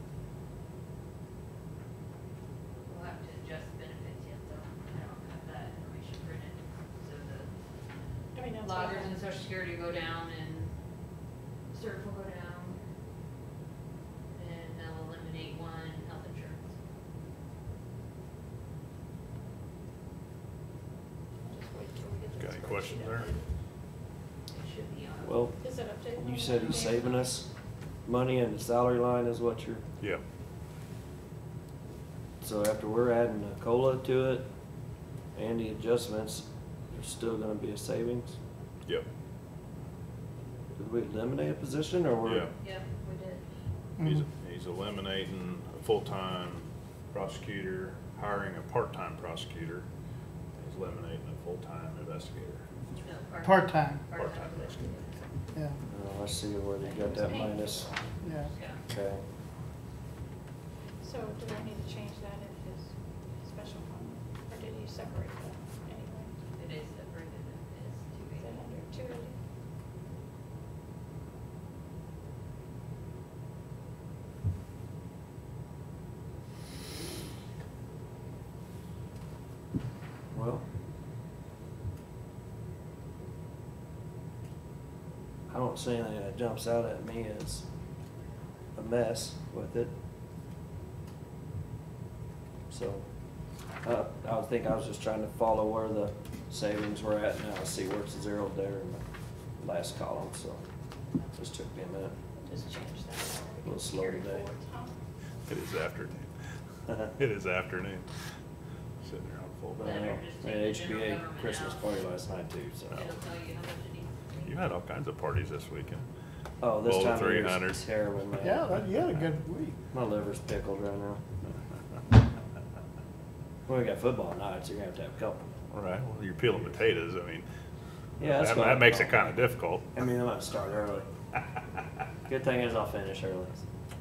We'll have to adjust benefits yet, though, I don't have that information printed, so the I mean, that's. what loggers I- and social security go down and CERF will go down. And they'll eliminate one health insurance. Just wait till we get the Got any spreadsheet questions there? updated. It should be on. Well, Is it updated? you said he's saving us money and the salary line is what you're, Yeah. so after we're adding a COLA to it and the adjustments, there's still gonna be a savings? Yep. Did we eliminate a position or we're? Yeah. Yep, we did. He's, he's eliminating a full-time prosecutor, hiring a part-time prosecutor. He's eliminating a full-time investigator. No, part- Part-time, Part-time investigator. yeah, Oh, I see where they got that minus, yeah. Yeah. okay. So do I need to change that in his special fund? Or did he separate that anyway? It is separated, it is two Is it eighty. under two eighty? Well. I don't see anything that jumps out at me as a mess with it. So, uh, I would think I was just trying to follow where the savings were at now, see where it's zeroed there in the last column, so. Just took me a minute. Just change that. A little slow Carry today. forward, huh? It is afternoon. It is afternoon. Sitting there on full. But uh, I know, I had HBA Christmas party last night too, so. It'll tell you how much it needs to be. You had all kinds of parties this weekend. Oh, this Bowl time of year 300. is terrible, man. Yeah, that- you had a good week. My liver's pickled right now. Well, we got football night, so you're gonna have to have a couple. All right, well, you're peeling potatoes, I mean, Yeah, that's that, what that I makes thought. it kinda difficult. I mean, I might start early. Good thing is I'll finish early.